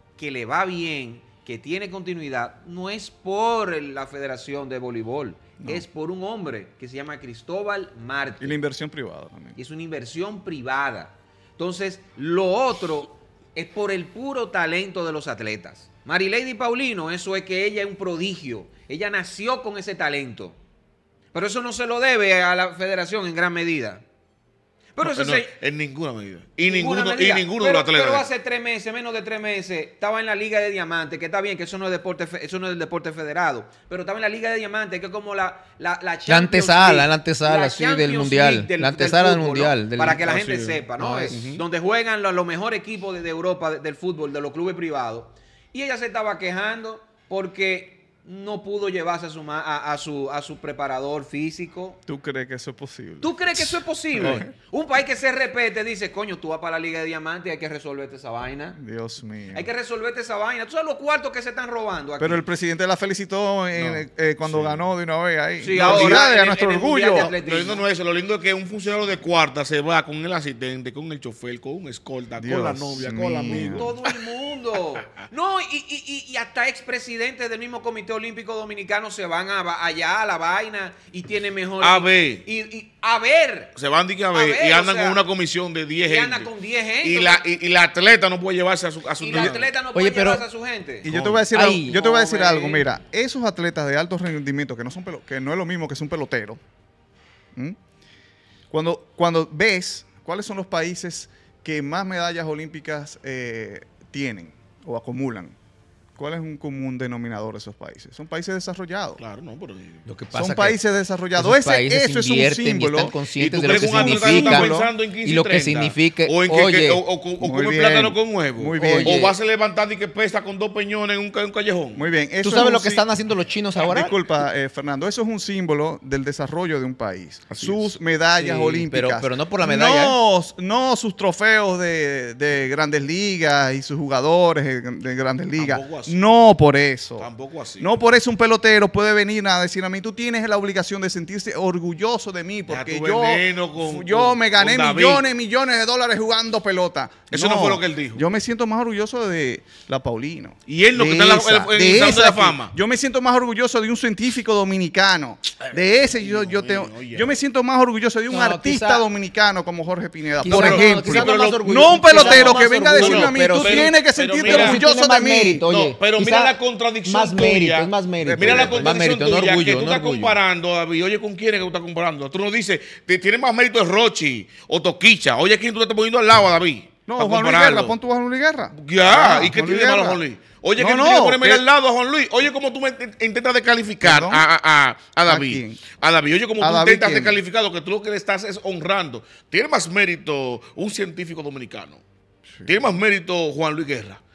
que le va bien, que tiene continuidad, no es por la Federación de Voleibol, es por un hombre que se llama Cristóbal Marte. Y la inversión privada también. y es una inversión privada. Entonces, lo otro es por el puro talento de los atletas. Marilady Paulino, eso es que ella es un prodigio. Ella nació con ese talento. Pero eso no se lo debe a la federación en gran medida. Pero eso No, se- en ninguna medida. Y ninguna ninguno, y ninguno pero, de los atletas. Pero hace tres meses, menos de tres meses, estaba en la Liga de Diamante, que está bien, que eso no es deporte, eso no es el deporte federado, pero estaba en la Liga de Diamante, que es como la la, la antesala, League, la antesala, sí, del Mundial. La antesala del fútbol, Mundial, ¿no? del- para que la Ah, gente sí. sepa, ¿no? No, Es donde juegan los, los mejores equipos de, de Europa de- del fútbol, de los clubes privados. Y ella se estaba quejando porque no pudo llevarse a su, ma- a, a su, a su preparador físico. ¿Tú crees que eso es posible? ¿Tú crees que eso es posible? Un país que se repete dice, coño, tú vas para la Liga de Diamante y hay que resolverte esa vaina. Dios mío. Hay que resolverte esa vaina. ¿Tú sabes los cuartos que se están robando aquí? Pero el presidente la felicitó en- eh, cuando ganó de una vez ahí. Sí, ahora, Felicidades en- a nuestro en orgullo. Lo lindo no es eso, lo lindo es que un funcionario de cuarta se va con el asistente, con el chofer, con un escolta, con la novia, con la amiga. Todo el mundo. No, y, y, y, y hasta expresidentes del mismo Comité Olímpico Dominicano se van a, allá a la vaina y tienen mejor. A ver. Y, y- a ver. Se van de que a A ver, ver, y o andan sea, con una comisión de 10 y gente. anda con 10 gente. Y la, y, y la atleta no puede llevarse a su, a su Y la atleta no Oye, puede pero- llevarse a su gente. Y yo te voy a decir, Ay, algo, yo te voy a decir hombre. algo, mira, esos atletas de alto rendimiento que no son pelo- que no es lo mismo que es un pelotero. Cuando, cuando ves cuáles son los países que más medallas olímpicas eh, tienen o acumulan, ¿cuál es un común denominador de esos países? Son países desarrollados. Claro, no, pero. Lo que pasa Son que países desarrollados. esos Ese, países eso es un invierten y símbolo. están ¿Y conscientes de lo que significa pensando en 15 y lo que 30? significa. O en que, oye, que- o, o- o come bien. plátano con huevo. Muy bien. O vas a levantar y que pesa con dos peñones en un, un callejón. Muy bien. eso ¿Tú es sabes lo que están haciendo los chinos ahora? Disculpa, eh, Fernando, eso es un símbolo del desarrollo de un país. Así sus es. medallas Sí, olímpicas. pero- pero no por la medalla, ¿eh? No, no sus trofeos de, de grandes ligas y sus jugadores de, de grandes ligas. Así. No por eso. Tampoco así. No por eso un pelotero puede venir a decir a mí, tú tienes la obligación de sentirse orgulloso de mí porque yo, con- yo con- me gané millones y millones de dólares jugando pelota. Eso no fue lo que él dijo. Yo me siento más orgulloso de la Paulino. Y él no, De que está en esa, de la que- Fama. Yo me siento más orgulloso de un científico dominicano. De ese yo, yo, oye. yo me siento más orgulloso de un No, artista quizá- dominicano como Jorge Pineda, Quizá por no, ejemplo. no un pelotero que venga a decirme a mí, tú tienes que sentirte orgulloso de mí. No, pero mira la contradicción más mérito, tuya. es más mérito. Mira la Más contradicción mérito, no tuya orgullo, que tú no estás orgullo. comparando, David. Oye, ¿con quién es que tú estás comparando? Tú no dices, tiene más mérito es Rochi o Toquicha. Oye, ¿quién tú te estás poniendo al lado, David? No, Juan Luis compararlo. Guerra, pon tu Juan Luis Guerra. Ya, Ah, ¿y qué Juan tiene malo. Juan Luis? Oye, No, que tú no, tienes que ponerme que- al lado a Juan Luis. Oye, como tú me int- intentas descalificar a, a, a, a David. A David. Oye, como ¿A tú David intentas quién? descalificar, lo que tú lo que le estás es honrando. Tiene más mérito un científico dominicano. Tiene más mérito Juan Luis Guerra.